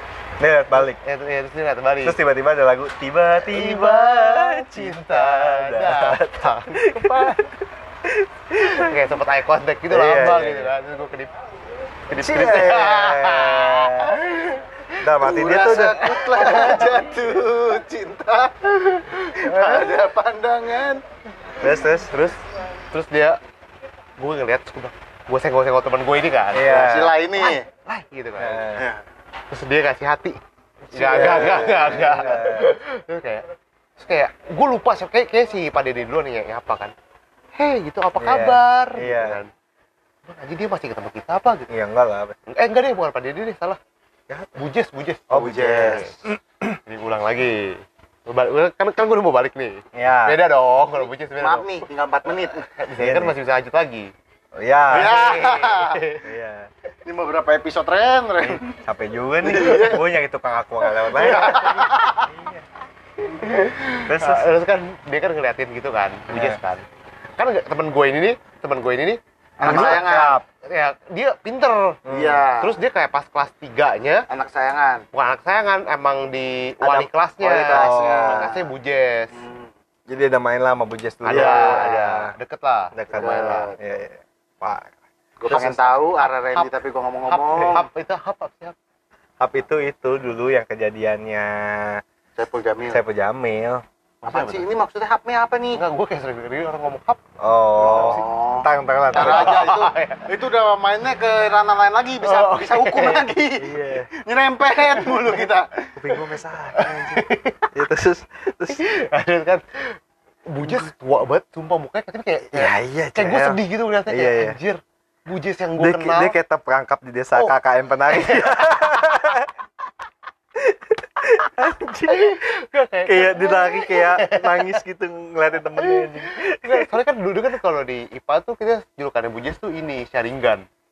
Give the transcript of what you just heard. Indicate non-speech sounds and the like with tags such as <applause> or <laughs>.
Dia lihat balik. ya, terus- ya terus dia liat balik Terus tiba-tiba ada lagu tiba-tiba cinta datang. kepada kayak sempet eye contact gitu Iya, lama iya, gitu iya. kan terus gue kedip kedip Cie. kedip <laughs> Udah mati dia tuh udah. Ku <laughs> telah jatuh cinta Eh. pada pandangan. Terus terus terus. terus dia gue ngeliat terus gue bilang gue senggol-senggol temen gue ini kan Iya. Nah, Sila ini. lah gitu kan Eh, terus dia kasih hati Iya. gak gak gak gak gak terus kayak terus kayak gue lupa sih kayak, kayak si Pak Dede dulu nih yang apa kan hei gitu apa Iya, kabar gitu iya. kan Bang, anjing dia masih ketemu kita apa gitu Iya enggak lah. eh enggak deh bukan Pak Dede deh salah Bujes Bujes Oh, Bujes. <clears throat> ini ulang lagi Gua balik- gua- kan kan gue udah mau balik nih Iya. beda dong kalau Bujes beda Maaf dong. nih, tinggal 4 <laughs> menit. Saya kan masih bisa lanjut lagi Iya. Ya. Iya. Ini mau berapa episode Ren? Ren? Capek juga nih. <laughs> Gue nyari tukang aku nggak lewat lagi. Terus Nah, terus. terus kan dia kan ngeliatin gitu kan Bujes Iya. kan kan nggak- temen gue ini nih temen gue ini nih Anak dulu- sayangan. ya dia pinter Iya. terus dia kayak pas kelas 3 nya anak sayangan. bukan anak sayangan emang di Ada wali kelasnya Oh. wali kelasnya. Hmm. Wali kelasnya bujes Jadi ada main lah sama Bu Jess dulu. ada Iya. ada deket lah Dekat Ada. main lah. Iya. iya. Wah. Gue pengen tahu arah Randy Hap. tapi gue hap, eh, hap ngomong-ngomong. itu hap hap siap Hap itu itu dulu yang kejadiannya Saiful Jamil. saya Jamil. Apa sih ini maksudnya hapnya apa nih? enggak gue kayak sering dengerin orang ngomong hap Iya. Oh. Oh. Tang tang lah. Ntar aja <laughs> itu itu udah mainnya ke ranah lain lagi bisa Oh, oke. bisa hukum <laughs> lagi. Iya. Nyerempet mulu kita. kuping gue mesah Ah, anjing. ya, terus terus terus kan bujes tua banget sumpah mukanya tapi kayak ya kayak, iya kayak gue Cel. sedih gitu ngeliatnya Iya, kayak iya. anjir bujes yang gue dia, kenal dia kayak terperangkap di desa Oh. KKM penari anjing Enggak, kayak, kayak dilari kayak nangis gitu ngeliatin temennya anjing Enggak, soalnya kan dulu kan kalau di IPA tuh kita julukannya bujes tuh ini sharingan